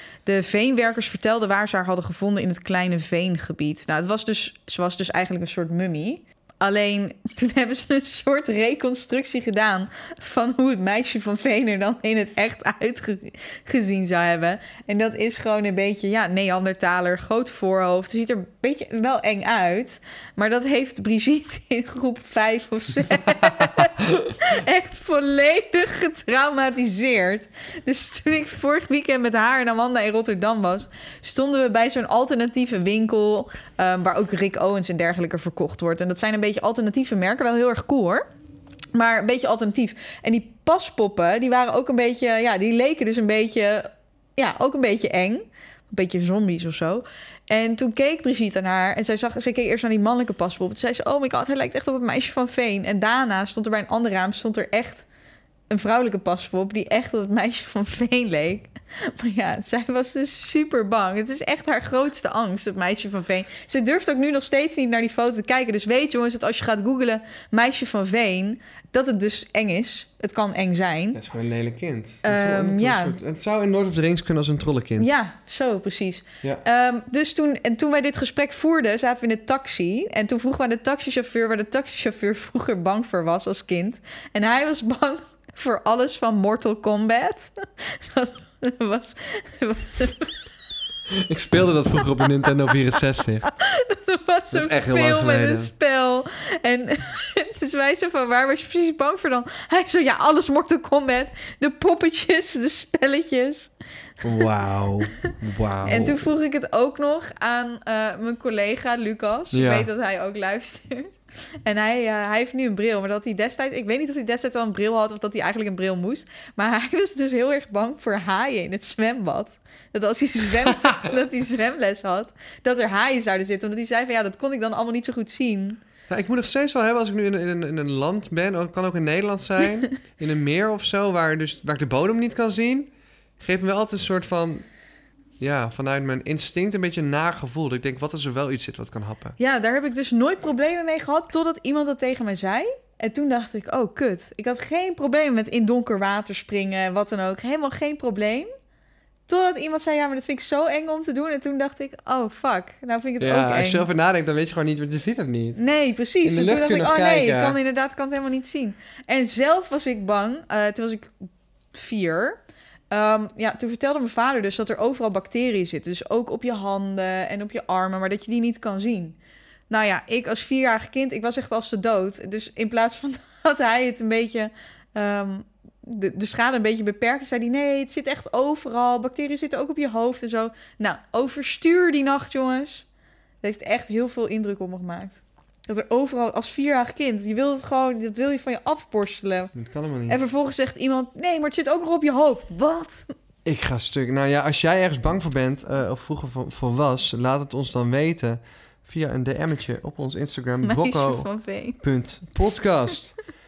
De veenwerkers vertelden waar ze haar hadden gevonden in het kleine veengebied. Nou, het was dus, ze was dus eigenlijk een soort mummie. Alleen toen hebben ze een soort reconstructie gedaan van hoe het meisje van Vener dan in het echt uitgezien zou hebben. En dat is gewoon een beetje, ja, Neandertaler, groot voorhoofd. Ziet er een beetje wel eng uit. Maar dat heeft Brigitte in groep 5 of 6 echt volledig getraumatiseerd. Dus toen ik vorig weekend met haar en Amanda in Rotterdam was, stonden we bij zo'n alternatieve winkel. ehm, waar ook Rick Owens en dergelijke verkocht wordt. En dat zijn een beetje alternatieve merken, wel heel erg cool hoor. Maar een beetje alternatief. En die paspoppen, die waren ook een beetje. Ja, die leken dus een beetje. Ja, ook een beetje eng. Een beetje zombies of zo. En toen keek Brigitte naar haar en zij, zag, zij keek eerst naar die mannelijke paspop. Toen zei ze: Oh my god, hij lijkt echt op het meisje van Veen. En daarna stond er bij een ander raam stond er echt een vrouwelijke paspop die echt op het meisje van Veen leek. Maar ja, zij was dus super bang. Het is echt haar grootste angst, het meisje van Veen. Ze durft ook nu nog steeds niet naar die foto te kijken. Dus weet jongens dat als je gaat googlen meisje van Veen, dat het dus eng is. Het kan eng zijn. Het is gewoon een lelijk kind. Ehm, Een tro- een tro- ja. soort- het zou in Lord of the Rings kunnen als een trollenkind. Ja, zo precies. Ja. Ehm, dus toen, en toen wij dit gesprek voerden, zaten we in de taxi. En toen vroegen we aan de taxichauffeur waar de taxichauffeur vroeger bang voor was als kind. En hij was bang voor alles van Mortal Kombat. Dat was, dat was, Ik speelde dat vroeger op een Nintendo 64. dat was Dat is een echt heel lang film en een geleden. spel. En dus wij zo van, waar was je precies bang voor dan? Hij zo, ja, alles Mortal Kombat. De poppetjes, de spelletjes. Wauw. Wauw. En toen vroeg ik het ook nog aan eh, mijn collega Lucas. Ja. Ik weet dat hij ook luistert. En hij, eh, hij heeft nu een bril, maar dat hij destijds... Ik weet niet of hij destijds al een bril had of dat hij eigenlijk een bril moest. Maar hij was dus heel erg bang voor haaien in het zwembad. Dat als hij, zwem, dat hij zwemles had, dat er haaien zouden zitten. Omdat hij zei van ja, dat kon ik dan allemaal niet zo goed zien. Nou, ik moet nog steeds wel hebben als ik nu in, een- in, een- in een land ben. Het kan ook in Nederland zijn. in een meer of zo, waar, dus, waar ik de bodem niet kan zien. Geeft me wel altijd een soort van... Ja, vanuit mijn instinct een beetje een nagevoel. Dat ik denk, wat als er wel iets zit wat kan happen? Ja, daar heb ik dus nooit problemen mee gehad totdat iemand dat tegen mij zei. En toen dacht ik, oh kut. Ik had geen probleem met in donker water springen, wat dan ook. Helemaal geen probleem. Totdat iemand zei, ja, maar dat vind ik zo eng om te doen. En toen dacht ik, oh fuck, nou vind ik het ook Ja, eng. als je erover nadenkt, dan weet je gewoon niet, want je ziet het niet. Nee, precies. In de En toen lucht dacht ik, kunnen oh nee, ik kijken. kan inderdaad ik kan het helemaal niet zien. En zelf was ik bang. eh, toen was ik vier. Ehm, ja, toen vertelde mijn vader dus dat er overal bacteriën zitten. Dus ook op je handen en op je armen, maar dat je die niet kan zien. Nou ja, ik als vierjarig kind, ik was echt als de dood. Dus in plaats van dat hij het een beetje... ehm, de, de schade een beetje beperkt, zei hij... nee, het zit echt overal. Bacteriën zitten ook op je hoofd en zo. Nou, overstuur die nacht, jongens. Dat heeft echt heel veel indruk op me gemaakt. Dat er overal, als vierjarig kind, je wil het gewoon, dat wil je van je afborstelen. Dat kan helemaal niet. En vervolgens zegt iemand, nee, maar het zit ook nog op je hoofd. Wat? Ik ga stuk. Nou ja, als jij ergens bang voor bent eh, of vroeger voor, voor was, laat het ons dan weten via een DM'tje op ons Instagram Meisje brocco.podcast. van Veen.